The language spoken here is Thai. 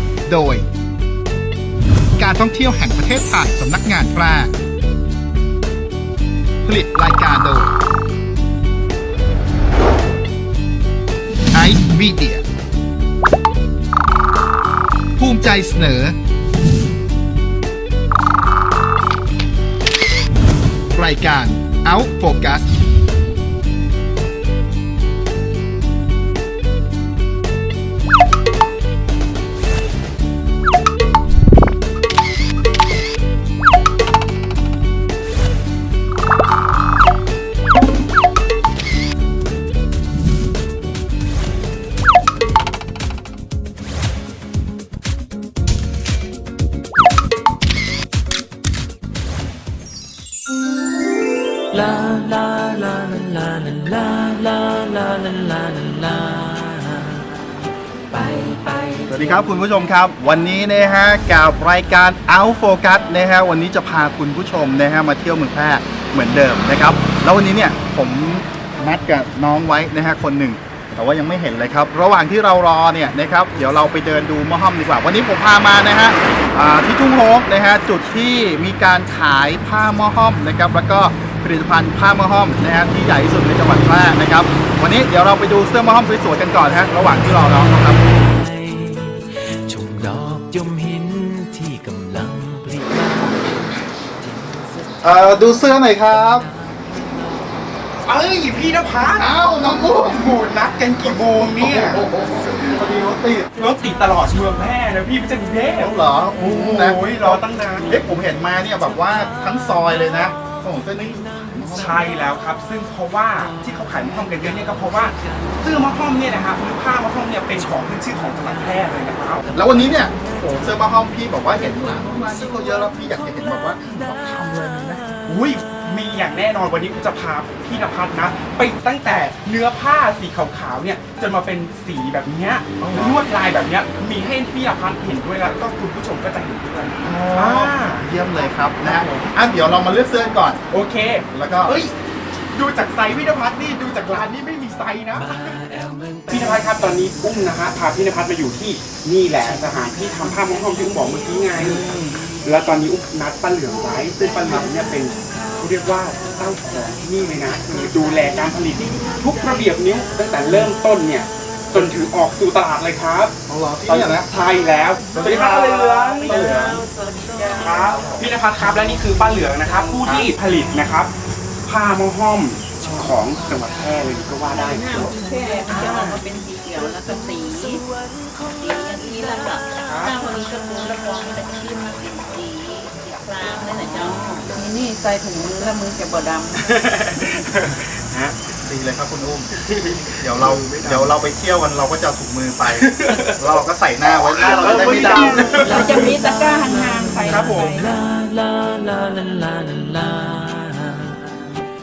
โดย การท่องเที่ยวแห่งประเทศไทยสำนักงานแพร่ ผลิตรายการโดยไอซ์วีเดียภูมิใจเสนอ รายการ Out Focus ลาลาลาลาลาลาลาลาลาลาลาไปไปสวัสดีครับคุณผู้ชมครับ วันนี้นะฮะกับรายการ Out Focus นะฮะวันนี้จะพาคุณผู้ชมนะฮะมาเที่ยวเมืองแพร่เหมือนเดิมนะครับ แล้ววันนี้เนี่ยผมนัดกับน้องไว้นะฮะคนหนึ่ง แต่ว่ายังไม่เห็นเลยครับ ระหว่างที่เรารอเนี่ยนะครับเดี๋ยวเราไปเดินดูมะฮ่อมดีกว่า วันนี้ผมพามานะฮะที่ทุ่งโฮกนะฮะจุดที่มีการขายผ้ามะฮ่อมนะครับแล้วก็ ผลิตภัณฑ์ผ้ามะฮ่อมนะฮะที่ใหญ่ที่สุดในจังหวัดแพร่นะครับ วันนี้เดี๋ยวเราไปดูเสื้อมะฮ่อมสวยๆกันก่อนฮะระหว่างที่รอน้องนะครับชมดอกยมหินที่กำลังผลิบานเอ่อดูเสื้อหน่อยครับเอ้ยพี่นภัสอ้าวน้องอุ้มโหนัดกันกี่โมงเนี่ยพอดีรถติดรถติดตลอดเมืองแพร่นะพี่ไม่ใช่กรุงเทพเหรอโอ้โหนะโอ้ยรอตั้งนานเอ๊ะผมเห็นมาเนี่ยแบบว่าทั้งซอยเลยนะ โอ้โหเสื้อนี้ใช่แล้วครับ ซึ่งเพราะว่าที่เขาขายมะฮ่อมกันเยอะเนี่ยก็เพราะว่าเสื้อมะฮ่อมเนี่ยนะครับหรือผ้ามะฮ่อมเนี่ยเป็นของขึ้นชื่อของจังหวัดแพร่เลยนะครับแล้ววันนี้เนี่ยโอ้โหเสื้อบ้าห้อมพี่บอกว่าเห็นร้านร้านที่เขาเยอะแล้วพี่อยากจะเห็นแบบว่าเขาทำเลยนะอุ้ยมี อย่างแน่นอนวันนี้ผมจะพาพี่นภัสนะ ไปตั้งแต่เนื้อผ้าสีขาวๆเนี่ยจนมาเป็นสีแบบเนี้ยลวดลายแบบเนี้ยมีให้พี่นภัสเห็นด้วยแล้วก็คุณผู้ชมก็จะเห็นด้วยอ๋อเยี่ยมเลยครับนะฮะอะเดี๋ยวเรามาเลือกเสื้อกันก่อน โอเค แล้วก็เอ้ยดูจากไซส์พี่นภัสนี่ดูจากร้านนี้ไม่มีไซส์นะมาแอลเมืองพี่นภัสครับตอนนี้อุ้มนะฮะพาพี่นภัสมาอยู่ที่นี่แหละสถานที่ทำผ้าม้องทอมที่อุ้มบอกเมื่อกี้ไงแล้วตอนนี้อุ้มนัดป้าเหลืองไว้ซึ่งป้าเหลืองเนี่ยเป็น เขาเรียกว่าเจ้าของที่นี่เลยนะคือดูแลการผลิตทุกระเบียบนิ้วตั้งแต่เริ่มต้นเนี่ยจนถึงออกสู่ตลาดเลยครับเอาเหรอที่เนี่ยนะ ใช่แล้วสวัสดีครับป้าเหลืองป้าเหลืองครับพี่นภัสครับและนี่คือป้าเหลืองนะครับ ผู้ที่ผลิตนะครับผ้าม้อห้อมของจังหวัดแพร่เลยก็ว่าได้หน้าแค่มันจะออกมาเป็นสีเขียวแล้วก็สีสีอย่างนี้แล้วก็หน้าคนนี้ก็ปูแล้วมองมันจะขึ้นมาเป็นสีสี ครามนั่นแหละเจ้านี่นี่ใส่ถุงมือแล้วมือจะบ่ดำฮะดีเลยครับคุณอุ้ม เดี๋ยวเราเดี๋ยวเราไปเที่ยวกันเราก็จะเอาถุงมือไปเราก็ใส่หน้าไว้หน้าเราจะได้ไม่ดำเราจะมีตะกร้าห่างๆใส่ครับผมใส่ลาลาลาลาลาลา